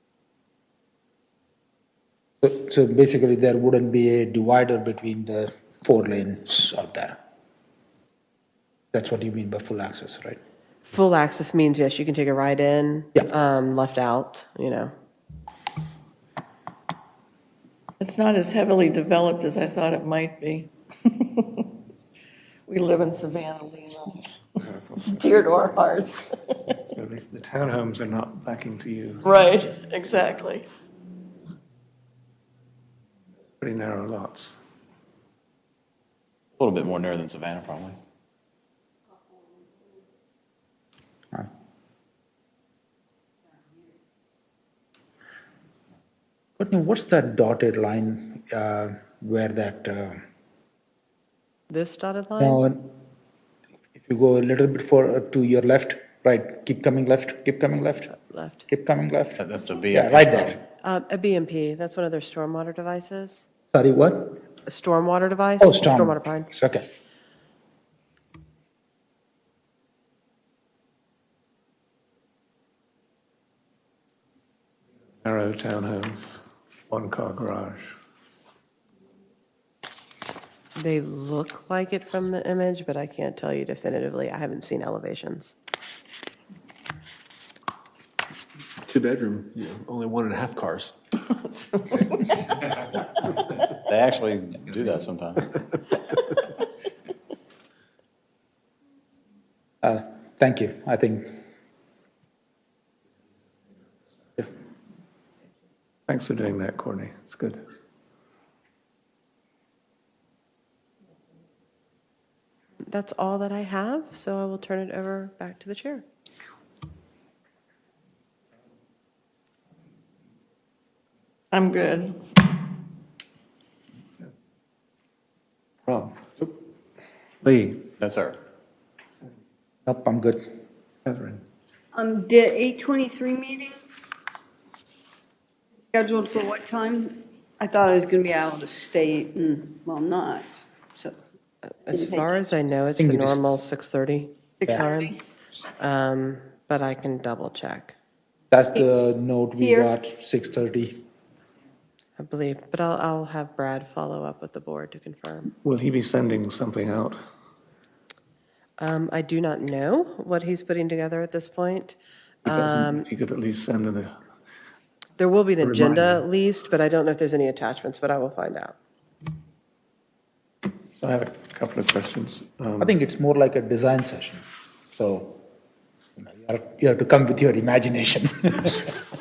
So- So basically, there wouldn't be a divider between the four lanes out there. That's what you mean by full access, right? Full access means, yes, you can take a right in, Yeah. um, left out, you know. It's not as heavily developed as I thought it might be. We live in Savannah, Lena. Dear to our hearts. So the, the townhomes are not backing to you. Right, exactly. Pretty narrow lots. A little bit more narrow than Savannah, probably. But now, what's that dotted line uh, where that? Uh, This dotted line? now, if you go a little bit for uh, to your left, right, keep coming left, keep coming left, Left. keep coming left. That- That's a Yeah, VIP. right there. Um, a BMP, that's one of their stormwater devices. Sorry, what? A stormwater device? Oh, storm. Stormwater pond. It's Okay. Narrow townhomes, one car garage. They look like it from the image, but I can't tell you definitively. I haven't seen elevations. Two bedroom, you know, only one and a half cars. They actually do that sometimes. Uh, thank you. I think Thanks for doing that, Courtney. It's good. That's all that I have, so I will turn it over back to the chair. I'm good. Ron? Lee? Yes, sir. nope, I'm good. Catherine? Um, the eight twenty-three meeting scheduled for what time? I thought I was gonna be out of state and, well, I'm not, so. As far as I know, it's the think it is- normal 6:30 time, 6:30? um, but I can double check, That's the note we Here. got. Six thirty. I believe. But I'll, I'll have Brad follow up with the board to confirm. Will he be sending something out? Um, I do not know what he's putting together at this point. If he Um, doesn't, If he could at least send an, There will be an Remind agenda me. at least, but I don't know if there's any attachments, but I will find out. so I have a couple of questions. Um, I think it's more like a design session. So you, know, you, have, you have to come with your imagination. I-